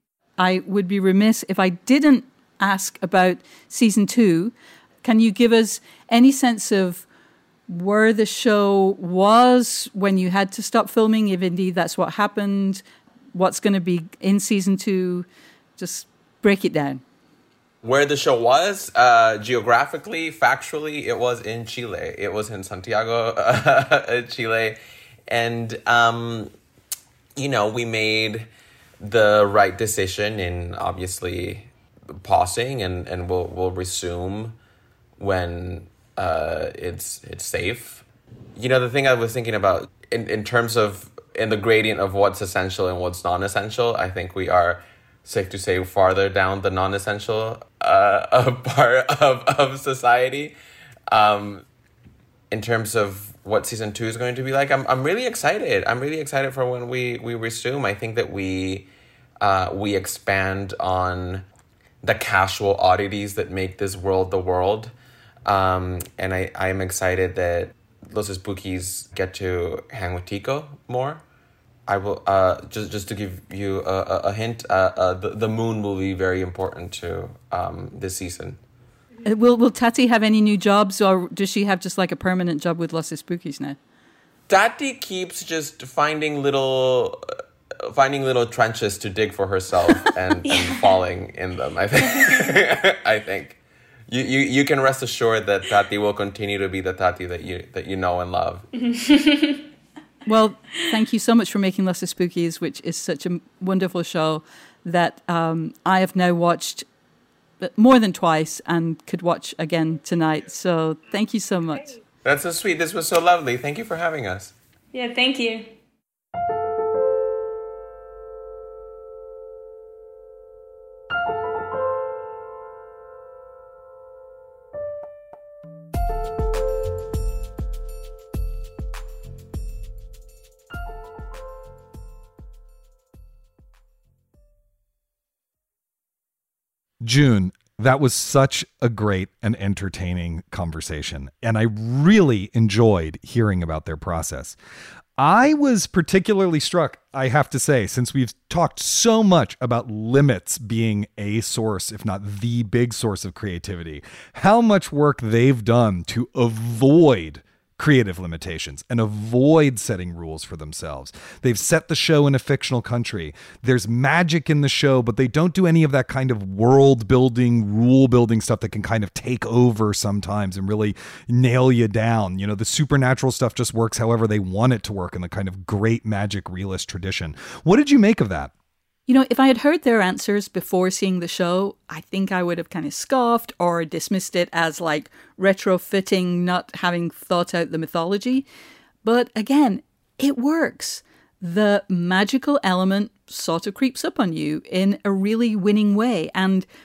I would be remiss if I didn't ask about season two. Can you give us any sense of where the show was when you had to stop filming, if indeed that's what happened? What's going to be in season two? Just break it down. Where the show was, uh, geographically, factually, it was in Chile. It was in Santiago, Chile. And, um, you know, we made the right decision in obviously pausing and, and we'll, we'll resume when uh, it's it's safe. You know, the thing I was thinking about in, in terms of in the gradient of what's essential and what's non-essential, I think we are safe to say farther down the non-essential uh, part of, of society. Um, in terms of what season two is going to be like, I'm I'm really excited. I'm really excited for when we we resume. I think that we uh, we expand on the casual oddities that make this world the world. Um, and I, I'm excited that Los Espookys get to hang with Tico more. I will uh, just just to give you a, a, a hint. Uh, uh, the the moon will be very important to um, this season. Uh, will Will Tati have any new jobs, or does she have just like a permanent job with Los Espookys now? Tati keeps just finding little uh, finding little trenches to dig for herself and, yeah. and falling in them. I think. I think you, you you can rest assured that Tati will continue to be the Tati that you that you know and love. well, thank you so much for making Los Espookys, which is such a wonderful show that um, I have now watched more than twice and could watch again tonight. So thank you so much. That's so sweet. This was so lovely. Thank you for having us. Yeah, thank you. June, that was such a great and entertaining conversation. And I really enjoyed hearing about their process. I was particularly struck, I have to say, since we've talked so much about limits being a source, if not the big source of creativity, how much work they've done to avoid creative limitations and avoid setting rules for themselves. They've set the show in a fictional country. There's magic in the show, but they don't do any of that kind of world building, rule building stuff that can kind of take over sometimes and really nail you down. You know, the supernatural stuff just works however they want it to work in the kind of great magic realist tradition. What did you make of that? You know, if I had heard their answers before seeing the show, I think I would have kind of scoffed or dismissed it as like retrofitting, not having thought out the mythology. But again, it works. The magical element sort of creeps up on you in a really winning way. And,